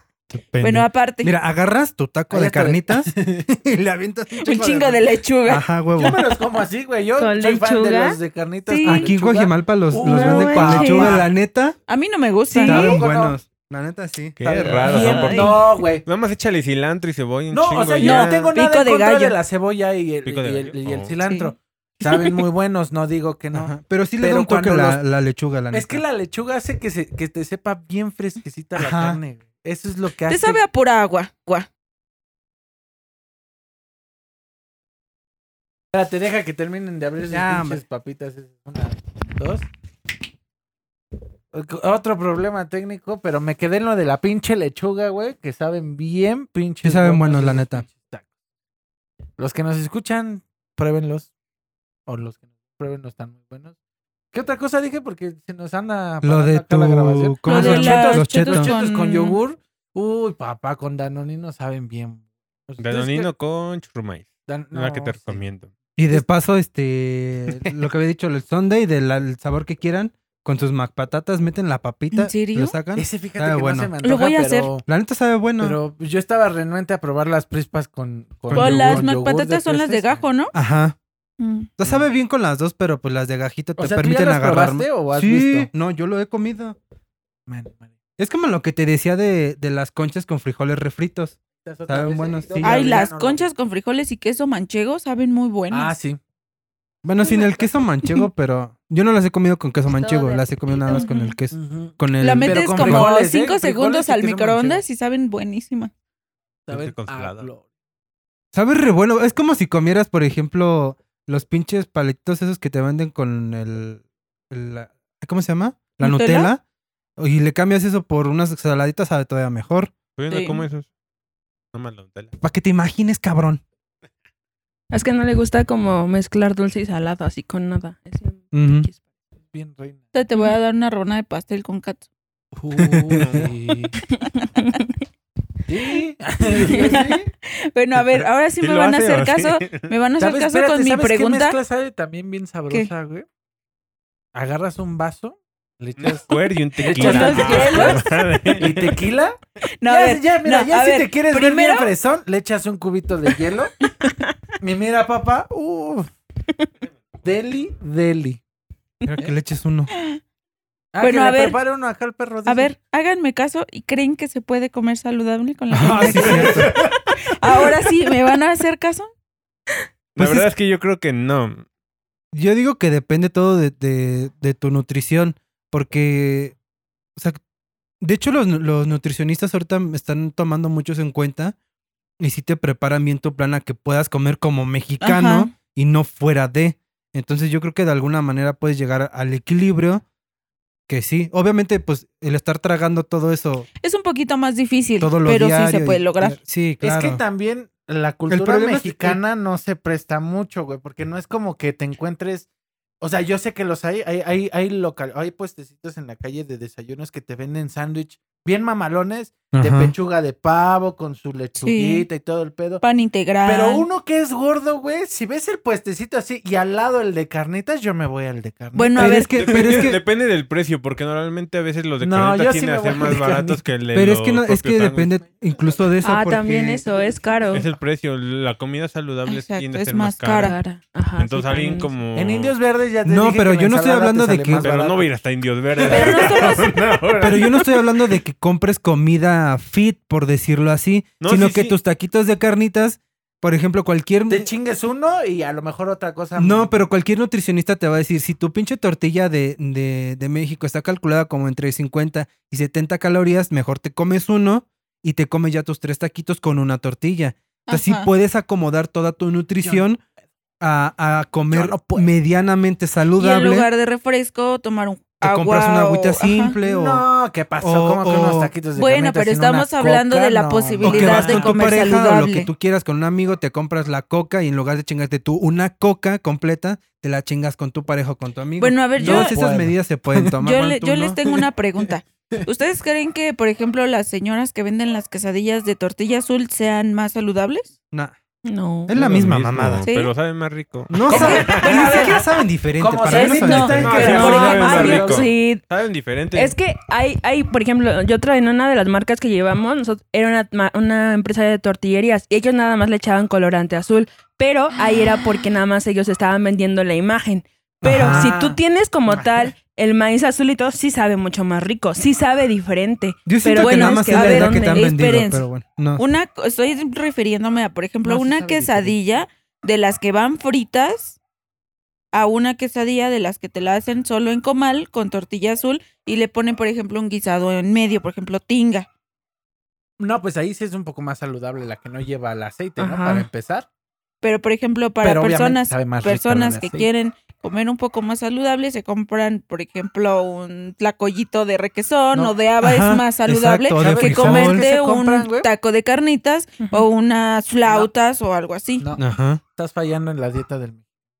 bueno, aparte, Mira, agarras tu taco Ahí de está de- carnitas y le avientas un un chingo, chingo de lechuga. Ah. Ajá, huevo. Yo me los como así, güey. Yo ¿Con soy fan de lechuga? los de carnitas. Sí. con Aquí en lechuga. Guajimalpa los, Uh, los venden con manches. lechuga, la neta. A mí no me gusta. Estaban ¿Cómo no? buenos. La neta, sí. Qué Está raro, bien. ¿no? Porque No, güey. Nada más échale cilantro y cebolla un No, chingo o sea, y yo ya. no tengo Pico nada en de contra gallo. de la cebolla y el, y Pico de el, gallo. y el Oh. cilantro. Saben muy buenos, no digo que no. Ajá. Pero sí le Pero da un toque cuando la, la lechuga, la neta. Es que la lechuga hace que, se, que te sepa bien fresquecita la Ajá. carne. güey. Eso es lo que hace. Te sabe a pura agua. agua. Espérate, deja que terminen de abrir sus Ya, pinches hombre. papitas. esas. Una, dos. Ok, Otro problema técnico, pero me quedé en lo de la pinche lechuga, güey, que saben bien Sí pinches. saben buenos buenos, la esos neta. pinches tacos. Los que nos escuchan, pruébenlos. O los que no prueben no están muy buenos. ¿Qué otra cosa dije? Porque se nos anda Lo apagando de acá la grabación. tu... ¿Cómo Lo se de llama? las Los chetos Los chetos. chetos con Con- yogur. Uy, papá, con Danonino saben bien. Pues, es que Danonino con churrumais. Dan- la que te no, sí. recomiendo. Y de paso, este... Lo que había dicho, el Sunday, del al sabor que quieran, con sus macpatatas, meten la papita. ¿En serio? Lo sacan. Ese fíjate Sabe que bueno. no se me Lo voy antoja, a hacer. pero- La neta sabe bueno. Pero yo estaba renuente a probar las prispas con... Con, Pues yogur, las con yogur macpatatas son las de fresa. gajo, ¿no? Ajá. Mm. La sabe bien con las dos, pero pues las de gajita te sea, ¿tú ya permiten las agarrar. probaste o has sí, visto? no, yo lo he comido. Man, man. Es como lo que te decía de, de las conchas con frijoles refritos. Estas Saben otras veces buenas, he sí. ido, Ay, Ay, pero ya las Ah, no lo- conchas con frijoles y queso manchego saben muy Ah, buenas. sí. Bueno, sin el queso manchego, pero yo yo no las he comido con queso manchego, de las he comido nada más con el Ujú. queso. Ujú. Con el La met- metes con como frijoles, ¿eh? 5 Frijoles segundos y al queso microondas manchego. y saben buenísima. Saben Gente congelada. a lo- Sabe re bueno. Es como si comieras, por ejemplo, los pinches paletitos esos que te venden con el. el- la- ¿Cómo se llama? La Nutella. ¿Nutella? Y le cambias eso por unas saladitas, sabe todavía mejor. Sí. Pero yo no Pues, como esos. No más la Nutella. Para que te imagines, cabrón. Es que no le gusta como mezclar dulce y salado así con nada. Es un Ujú. chispa. Bien reina. Ahorita Te voy a dar una ronda de pastel con cato. Uy. Sí. Bueno, a ver, ahora sí me lo van a hace hacer o sí? caso. Me van a hacer ¿Sabes, caso espérate, con mi ¿sabes qué pregunta. mezcla sabe también bien sabrosa, güey? Agarras un vaso, le Un echas... square y un echas tequila. eh. los hielos. ¿Y tequila? No, a ya, ver, ya, mira, no, ya a si ver, te quieres ver primero- bien fresón, le echas un cubito de hielo. Mi mira, papá, uff. Deli, deli. Mira que le eches uno. Ah, Bueno, que a le ver. prepare uno acá al perro. A dice. ver, háganme caso y creen que se puede comer saludable con la Ah, sí, gente. cierto. Ahora sí, ¿me van a hacer caso? La Pues verdad es- es que yo creo que no. Yo digo que depende todo de, de- de tu nutrición, porque, o sea, de hecho los, nu- los nutricionistas ahorita me están tomando muchos en cuenta y sí te preparan bien tu plan a que puedas comer como mexicano Ajá. y no fuera de. Entonces yo creo que de alguna manera puedes llegar al equilibrio, que sí. Obviamente, pues el estar tragando todo eso Es un poquito más difícil, todo lo pero sí diario se y- puede lograr. y- sí, claro. Es que también la cultura problema es que- mexicana no se presta mucho, güey, porque no es como que te encuentres. O sea, yo sé que los hay, hay, hay, hay local, hay puestecitos en la calle de desayunos que te venden sándwich bien mamalones, de Ajá. pechuga de pavo, con su lechuguita y todo el pedo. Pan integral. Pero uno que es gordo, güey, si ves el puestecito así y al lado el de carnitas, yo me voy al de carnitas. Bueno, a Pero ver, es que, pero Depende, es que, depende del precio, porque normalmente a veces los de No, 40 yo sí tienden me a ser voy a más la baratos que el de pero es los que, no- es que propios depende sándwiches. incluso de eso. Ah, también porque- eso, es caro. Es el precio. La comida saludable Exacto, tiende a es ser más más cara. cara. Cara. Ajá, Entonces sí, alguien también. como... en Indios Verdes ya te No, dije pero que la yo no estoy ensalada te hablando de sale que- más Pero no barata. voy a ir hasta Indios Verdes. Pero no somos- Pero yo no estoy hablando de que compres comida fit, por decirlo así, No, sino sí, que sí. tus taquitos de carnitas, por ejemplo, cualquier... Te chingues uno y a lo mejor otra cosa. No, pero cualquier nutricionista te va a decir, si tu pinche tortilla de, de, de México está calculada como entre 50 y 70 calorías, mejor te comes uno y te comes ya tus tres taquitos con una tortilla. Entonces este sí Ajá. puedes acomodar toda tu nutrición a, a comer medianamente Y en saludable. lugar de refresco, tomar un te agua. compras una agüita o- ajá. simple o... No, ¿qué pasó? o- ¿Cómo que unos o- taquitos de Bueno, carnitas pero sin una estamos hablando de la no, O que posibilidad vas de con tu comer pareja o lo saludable. que tú quieras con un amigo, te compras la coca y en lugar de chingarte tú una coca completa, te la chingas con tu pareja o con tu amigo. Bueno, a ver, yo, Todas esas Bueno. medidas se pueden tomar. yo, Juan, le- tú yo no. les tengo una pregunta. ¿Ustedes creen que, por ejemplo, las señoras que venden las quesadillas de tortilla azul sean más saludables? Nah, No. Es la lo misma mismo, mamada. ¿Sí? Pero sabe más rico. No saben, ni siquiera saben diferente. ¿Cómo para se mí dice? saben diferente. No, no, pero, no, por no, ejemplo, no, hay- no, rico. sí. Saben diferente. Es que hay, hay, por ejemplo, yo traía en una de las marcas que llevamos, nosotros- era una, ma- una empresa de tortillerías y ellos nada más le echaban colorante azul, pero ahí era porque nada más ellos estaban vendiendo la imagen. Pero Ajá. si tú tienes como tal el maíz azul y todo, sí sabe mucho más rico, sí sabe diferente. Yo siento Pero que bueno, nada es más que- es a la ver, idea que te ¿dónde? han vendido, Espérense. pero bueno. No. Una, co- estoy refiriéndome a, por ejemplo, Ah. No se una sabe diferente. quesadilla de las que van fritas a una quesadilla de las que te la hacen solo en comal con tortilla azul y le ponen, por ejemplo, un guisado en medio, por ejemplo, tinga. No, pues ahí sí es un poco más saludable la que no lleva el aceite, ¿no? Ajá. Para empezar. Pero, por ejemplo, para Pero obviamente personas, sabe más rica personas con que aceite. quieren comer un poco más saludable, se compran, por ejemplo, un tlacoyito de requesón No. o de haba es Ajá, más saludable exacto, de que frijol. ¿Qué comerte se compran, un güey? taco de carnitas o unas flautas o algo así. No, Ajá. estás fallando en la dieta del mexicano.